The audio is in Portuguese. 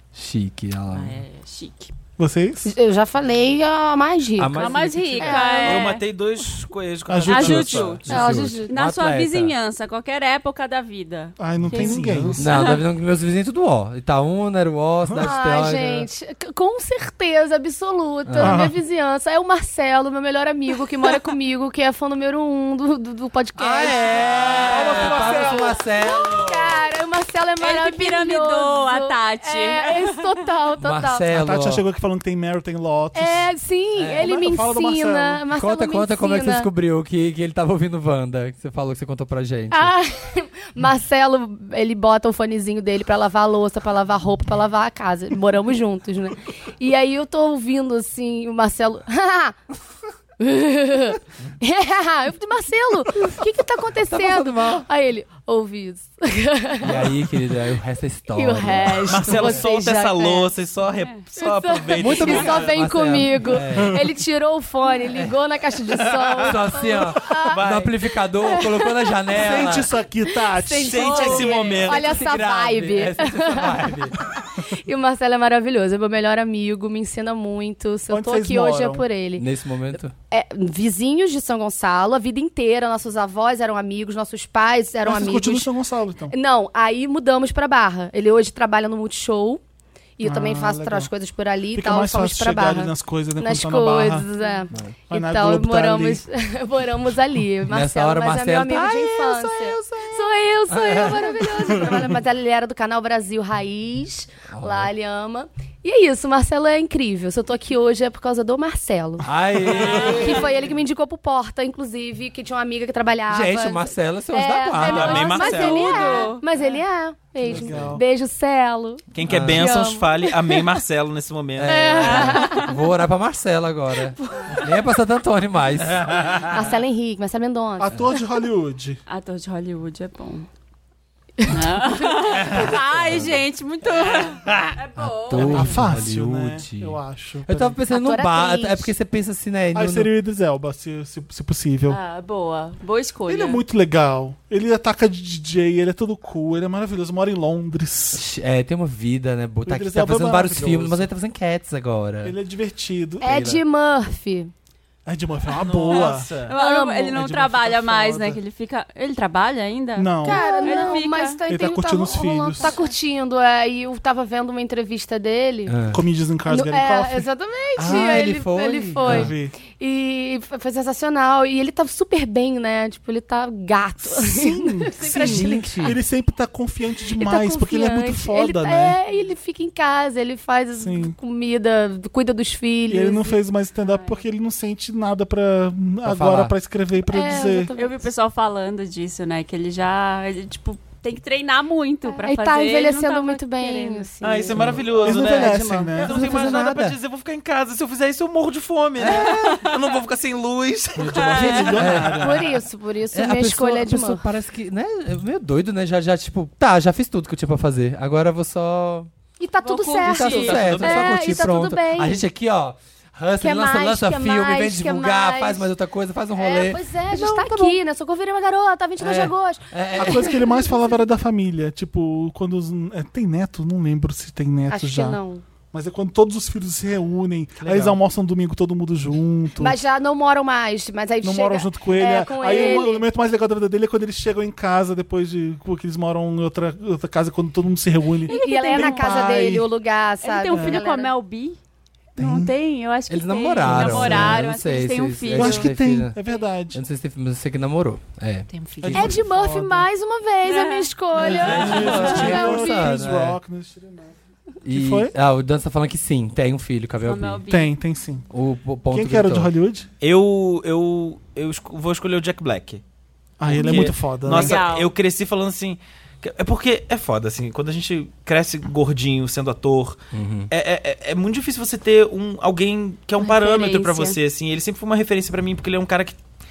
chique ela. Ah, É chique. Vocês? Eu já falei a mais rica. A mais a mais rica que rica, tinha. é. Eu matei dois coelhos com A Juju. A minha Juju. espada. Juju. Ah, Juju. Na Uma sua Um atleta. vizinhança, qualquer época da vida. Ai, não tem Gente. ninguém. Não, tá vendo que meus vizinhos tudo ó. Itaúna, era o ó, Ah, Cidade Ai, Teórica. Ah, gente, c- com certeza absoluta, Ah. na minha vizinhança. É o Marcelo, meu melhor amigo, que mora comigo, que é fã número um do, do, do podcast. Ah, é! Palmas pro Marcelo! Cara, o Marcelo é Ele maravilhoso. que piramidou a Tati. É, esse total, total. A Marcelo! Tati já chegou aqui falando que tem Meryl, tem Lotus. É, sim, É. ele me Fala do Marcelo. ensina. Marcelo conta, me conta como é que você ensina. descobriu que, que ele tava ouvindo Wanda, que você falou que você contou pra gente. Ah, Marcelo, ele bota o fonezinho dele pra lavar a louça, pra lavar a roupa, pra lavar a casa. Moramos juntos, né? E aí eu tô ouvindo assim, o Marcelo. eu falei, Marcelo, o que que tá acontecendo? aí ele, ouvi isso. E aí, querida, aí o resto é história. E o resto. Marcelo, vocês solta já é. essa conhecem. louça e só, re... só aproveita. Muito Ele só obrigado, vem Marcelo. comigo. É. Ele tirou o fone, ligou na caixa de som. Só assim, ó, Vai. no amplificador, colocou na É. janela. Sente isso aqui, Tati. Sente Sente esse momento. Olha Se essa grave, vibe. é, sente essa vibe. E o Marcelo é maravilhoso, é meu melhor amigo, me ensina muito. Se eu Onde tô vocês aqui hoje é moram? por ele. Nesse momento, É, vizinhos de São Gonçalo, a vida inteira, nossos avós eram amigos, nossos pais eram Mas vocês continuam em amigos. São Gonçalo, então. Não, aí mudamos pra Barra. Ele hoje trabalha no Multishow. E eu Ah, também faço legal. as coisas por ali e Fica tal, mais fomos fácil pra chegar Barra. ali nas coisas, né? Nas quando tá na barra. coisas, é. Vai na Então, Globo, tá ali. moramos, moramos ali. Marcelo, hora, mas é Marcelo meu tá, amigo de "Ah, infância. Sou eu, sou eu. Sou eu, maravilhoso. Trabalha- Mas ele era do canal Brasil Raiz. Lá ele ama. E é isso, o Marcelo é incrível. Se eu tô aqui hoje é por causa do Marcelo. Aê! Que foi ele que me indicou pro Porta, inclusive, que tinha uma amiga que trabalhava. Gente, o Marcelo é seu anjo Ah, É, da é meu guarda. Amém, anjo- mas Marcelo. ele é. Mas ele é. Beijo, né? Legal. beijo Celo. Quem quer Ah. bênçãos, Te amo. É. fale amém Marcelo nesse momento. É. Vou orar pra Marcelo agora. Nem é pra Santo Antônio mais. Ah. Marcelo Henrique, Marcelo Mendonça. Ator de Hollywood. Ator de Hollywood é bom. Ai, gente, muito. É bom. Ator Tá de fácil, né? Hollywood. Eu acho. Eu tava pensando Ator, no bar. atriz. É porque você pensa assim, né? no- Aí no- seria o Idris Elba, se, se, se possível. Ah, boa. Boa escolha. Ele é muito legal. Ele ataca de DJ, ele é todo cool, ele é maravilhoso. Mora em Londres. É, tem uma vida, né? Bo- Tá, aqui, Idris tá Elba é fazendo vários maravilhoso. filmes, mas ele tá fazendo cats agora. Ele é divertido. É. Ed Murphy. Ed Murphy é uma boa. Nossa. Eu amo, Ele Amo. não Edmar trabalha fica mais, foda. né? Que ele fica. Ele trabalha ainda? Não. Cara, Ele não, fica- mas tá, Ele tá tem- curtindo os rolando- filhos. Tá curtindo, é. E eu tava vendo uma entrevista É, dele. Ah. Comedians in Cars No- Getting é, Coffee. exatamente. Ah, ele ele, foi? ele Eu foi. vi. E foi foi sensacional. E ele tá super bem, né? Tipo, ele tá gato. Sim, sim. Sempre Gente, Ele sempre tá confiante Ele tá demais, porque ele é muito confiante. foda, Ele tá- né? É, ele fica em casa, ele faz as- Sim. comida, cuida dos E filhos. ele não fez mais stand-up porque ele não sente nada pra, agora falar. pra escrever e pra É, dizer. exatamente. Eu vi o pessoal falando disso, né? Que ele já. Ele, tipo, tem que treinar muito pra E fazer. tá ele não envelhecendo tava muito bem. querendo. Assim. Ah, isso Eles é maravilhoso, não né? envelhecem, né? Eu não tenho fazer mais nada pra nada. dizer, eu vou ficar em casa. Se eu fizer isso, eu morro de fome, né? É. Eu não vou ficar sem luz. Ah, Gente, do nada. Por isso, por isso, É, a é. minha né? É, pessoa- escolha é a de pessoa mão. Parece que, né? É meio doido, né? Já, já, tipo, tá, já fiz tudo que eu tinha pra fazer. Agora eu vou só. E tá Vou tudo curtir. certo. Tá tudo certo, É, só e curtir, tá tudo pronto. bem. A gente aqui, ó. Hustling, Quer lança, mais, lança quer filme, vem mais, quer divulgar, mais. faz mais outra coisa, faz um rolê. É, pois é, a gente Não, tá, tá aqui, né? Socorro virei uma garota, 22 de É. agosto. É, é, A coisa que ele mais falava era da família. Tipo, quando. os- é, tem neto? Não lembro se tem neto Acho já. que não. Mas é quando todos os filhos se reúnem. Aí eles legal. almoçam domingo todo mundo junto. Mas já não moram mais, mas aí não chega... moram junto com ele. É, com aí ele. o momento mais legal da vida dele é quando eles chegam em casa depois de. Porque eles moram em outra, outra casa quando todo mundo se reúne. E ela é tem na pai. casa dele, o lugar, Ele sabe? é tem um filho com a Galera. Mel B? Não tem? Eu acho que Eles tem. namoraram, né? Namoraram, Eu não acho que eles sei têm se- um se- filho. Eu acho que tem, Filha. é Eu verdade. não sei se tem filme, mas eu sei que namorou. É. Tem um filho. É de Murphy Foda. mais uma vez, é a minha escolha. gente, É, eu um não filho. sabe. Chris né? Rock, né? E, Que foi? Ah, o Dan tá falando que sim, tem um filho, cabelo A Mel B. Tem, tem sim. O po- ponto Quem que era o de gritou. Hollywood? Eu, eu, eu esco- vou escolher o Jack Black. Ah, ele é Que- muito foda. né? Nossa, Legal. eu cresci falando assim. que- É porque é foda, assim, quando a gente cresce gordinho, sendo ator, Uhum. é, é- é- é muito difícil você ter um, alguém que é um Uma parâmetro pra referência. você, assim. Ele sempre foi uma referência pra mim, porque ele é um cara que